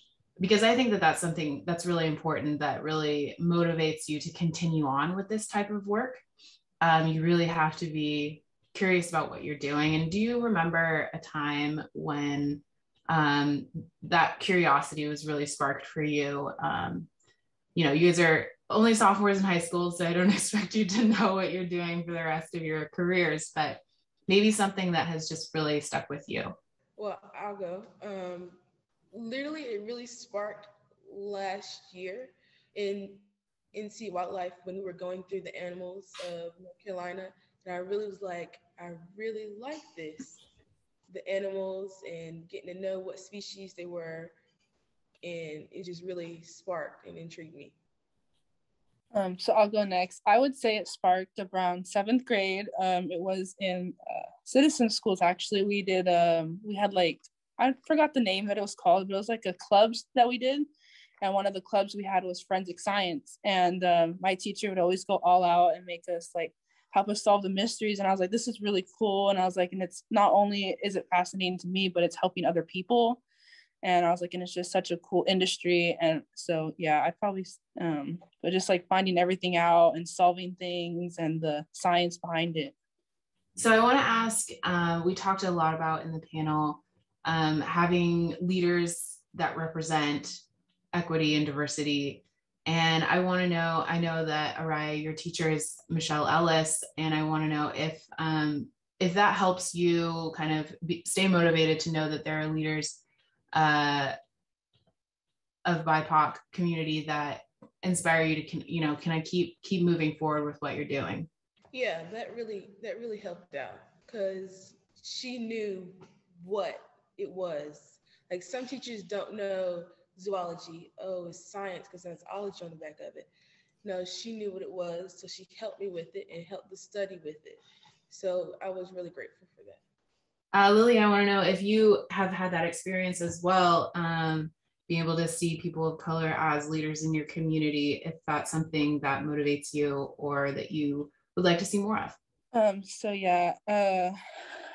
because I think that that's something that's really important that really motivates you to continue on with this type of work. Um, you really have to be curious about what you're doing. And do you remember a time when um, that curiosity was really sparked for you? Um, you know, you guys are only sophomores in high school, so I don't expect you to know what you're doing for the rest of your careers, but maybe something that has just really stuck with you. Well, I'll go. Um, literally, it really sparked last year in NC Wildlife when we were going through the animals of North Carolina. And I really was like, I really like this the animals and getting to know what species they were. And it just really sparked and intrigued me. Um, so I'll go next. I would say it sparked around seventh grade. Um, it was in uh, citizen schools. Actually, we did. Um, we had like I forgot the name that it was called, but it was like a clubs that we did. And one of the clubs we had was forensic science. And um, my teacher would always go all out and make us like help us solve the mysteries. And I was like, this is really cool. And I was like, and it's not only is it fascinating to me, but it's helping other people and I was like, and it's just such a cool industry. And so, yeah, I probably, um, but just like finding everything out and solving things and the science behind it. So, I want to ask uh, we talked a lot about in the panel um, having leaders that represent equity and diversity. And I want to know I know that Araya, your teacher is Michelle Ellis, and I want to know if, um, if that helps you kind of be, stay motivated to know that there are leaders uh, of BIPOC community that inspire you to, you know, can I keep keep moving forward with what you're doing? Yeah, that really that really helped out because she knew what it was. Like some teachers don't know zoology. Oh, it's science because there's ology on the back of it. No, she knew what it was, so she helped me with it and helped the study with it. So I was really grateful for that. Uh, Lily, I want to know if you have had that experience as well, um, being able to see people of color as leaders in your community, if that's something that motivates you or that you would like to see more of. Um, so yeah, uh,